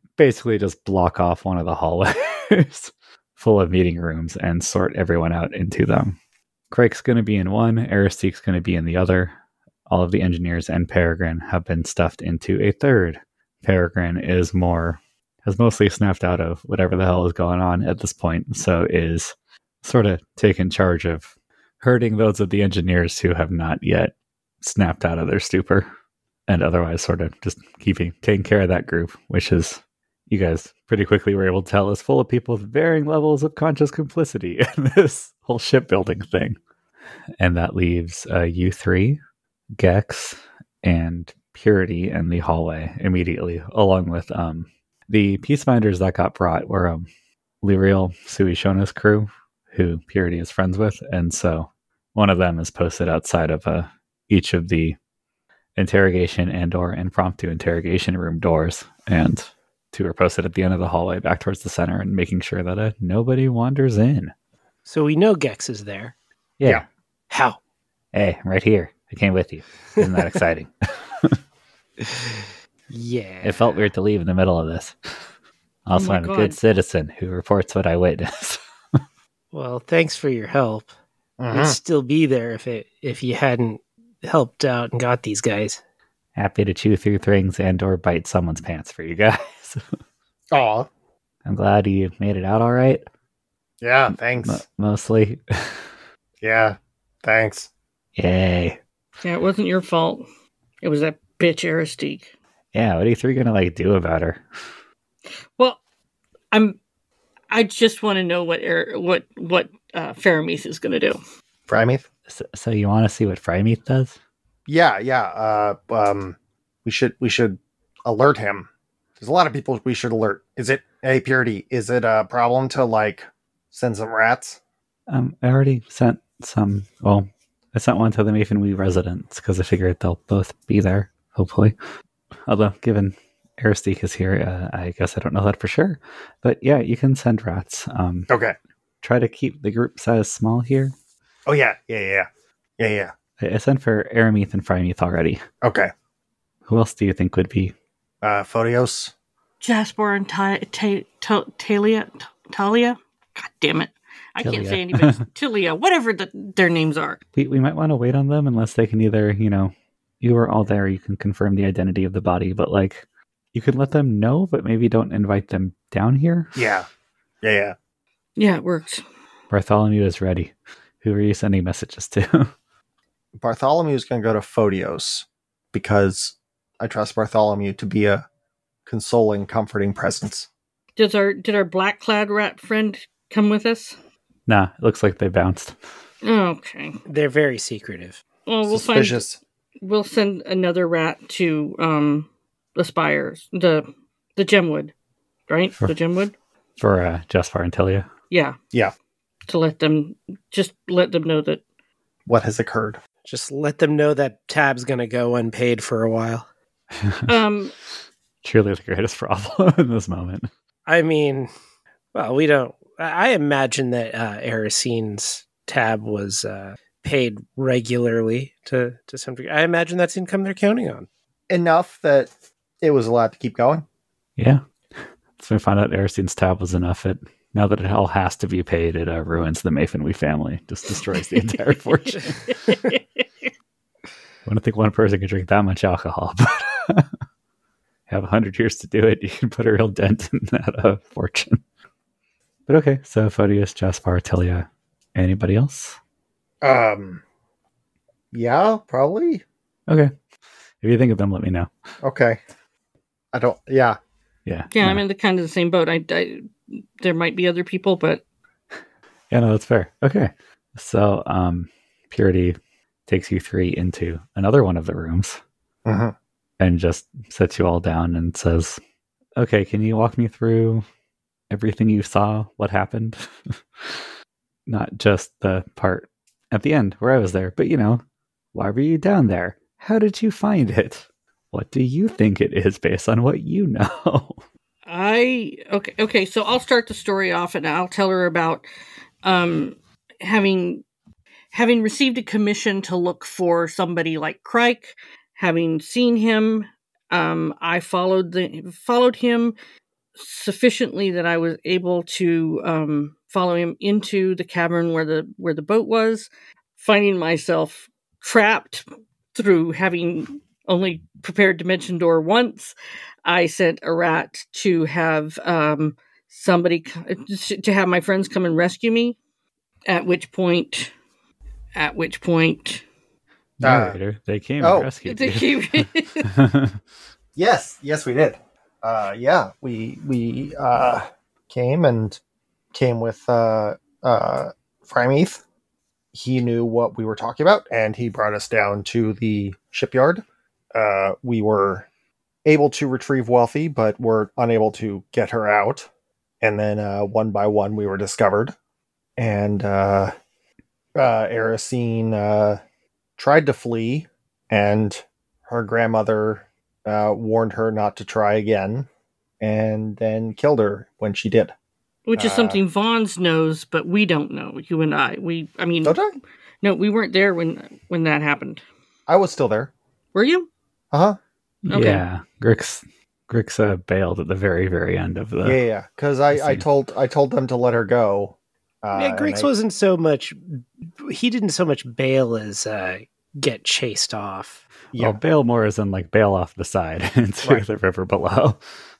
basically just block off one of the hallways full of meeting rooms and sort everyone out into them. Craig's going to be in one, Aristique's going to be in the other. All of the engineers and Peregrine have been stuffed into a third. Peregrine is more, has mostly snapped out of whatever the hell is going on at this point, so is sort of taken charge of hurting those of the engineers who have not yet snapped out of their stupor and otherwise sort of just keeping taking care of that group which is you guys pretty quickly were able to tell is full of people with varying levels of conscious complicity in this whole shipbuilding thing and that leaves uh, you three gex and purity in the hallway immediately along with um, the peaceminders that got brought were um, Liriel Suishona's crew who purity is friends with and so one of them is posted outside of a each of the interrogation and or impromptu interrogation room doors and two are posted at the end of the hallway back towards the center and making sure that uh, nobody wanders in So we know Gex is there. yeah. Yeah. How? hey i'm right here i came with you isn't that exciting Yeah. it felt weird to leave in the middle of this also my i'm a good God. citizen who reports what i witness Well, thanks for your help. We'd Mhm. still be there if it if you hadn't helped out and got these guys. happy to chew through things and or bite someone's pants for you guys Aw, i'm glad you made it out all right yeah, thanks. mo- mostly Yeah, thanks. yay Yeah, it wasn't your fault. It was that bitch Aristique. yeah what are you three gonna like do about her Well, I'm. I just want to know what Air, what what uh, Faramis is going to do. Primeath. So, so you want to see what Frymeat does? Yeah, yeah. Uh, um, we should we should alert him. There's a lot of people we should alert. Is it a purity? Is it a problem to like send some rats? Um, I already sent some. Well, I sent one to the Maven Wee residents because I figured they'll both be there, hopefully. Although, given Aristique is here, uh, I guess I don't know that for sure. But yeah, you can send rats. Um, Okay. try to keep the group size small here. Oh yeah, yeah, yeah, yeah, yeah. I, I sent for Arameath and Frymeath already. yeah. Okay. Who else do you think would be? Uh, Photios. Jasper and Ta- Ta- Ta- Talia, Ta- Talia. God damn it! I can't Talia. say anybody's Tilia, whatever the, their names are. We, we might want to wait on them unless they can either, you know, you are all there, you can confirm the identity of the body, but like you can let them know, but maybe don't invite them down here. Yeah, yeah, yeah. Yeah, it works. Bartholomew is ready. Who are you sending messages to? Bartholomew is going to go to Photios because I trust Bartholomew to be a consoling, comforting presence. Does our did our black clad rat friend come with us? nah, it looks like they bounced. Okay. They're very secretive. Well, we'll find. Suspicious. We'll send another rat to um the spires, the the gemwood, right? Sure. The gemwood. For uh Jaspar and Tilia. Yeah. Yeah. to let them just let them know that What has occurred? Just let them know that tab's going to go unpaid for a while. um Truly the greatest problem in this moment. I mean, well, we don't. I I imagine that uh, Erisine's tab was uh, paid regularly to to some degree. I imagine that's income they're counting on. Enough that it was allowed to keep going. Yeah. So we find out Aristine's tab was enough. It now that it all has to be paid, it uh, ruins the Mayfinley family. Just destroys the entire fortune. I wouldn't think one person could drink that much alcohol, but have a hundred years to do it. You can put a real dent in that uh, fortune. But okay, so Photius, Jaspar, Tilia, anybody else? Um, yeah, probably. Okay, if you think of them, let me know. Okay. I don't. Yeah, Yeah, yeah, no. I'm in the kind of the same boat. I, I there might be other people, but Yeah, no, that's fair. Okay. So um Purity takes you three into another one of the rooms Mhm. and just sets you all down and says, Okay, can you walk me through everything you saw, what happened? Not just the part at the end where I was there, but you know, why were you down there? How did you find it? What do you think it is based on what you know? I okay okay. So I'll start the story off, and I'll tell her about um having having received a commission to look for somebody like Crike, having seen him. Um, I followed the followed him sufficiently that I was able to um, follow him into the cavern where the where the boat was, finding myself trapped through having only prepared dimension door once. I sent a rat to have um, somebody c- uh, to have my friends come and rescue me. At which point, at which point, Narrator, they came oh. and rescued they you. keep- Yes, yes, we did. Uh, yeah, we we uh, came and came with uh, uh, Frymeath. He knew what we were talking about, and he brought us down to the shipyard. Uh, we were able to retrieve Wealthy, but were unable to get her out. And then uh, one by one, we were discovered, and uh, uh, Erisine uh, tried to flee, and her grandmother uh, warned her not to try again, and then killed her when she did. which is Uh, something Vaughn's knows, but we don't know. You and I, we, I mean, Don't I? no, we weren't there when when that happened. I was still there. Were you? Uh huh. Okay. Yeah, Grix Grix uh, bailed at the very very end of the. yeah, yeah, yeah. Because I, I scene. told I told them to let her go. Uh, yeah, and Greeks I- wasn't so much. He didn't so much bail as uh, get chased off. Yeah. Well, bail more is in like bail off the side into Right. the river below.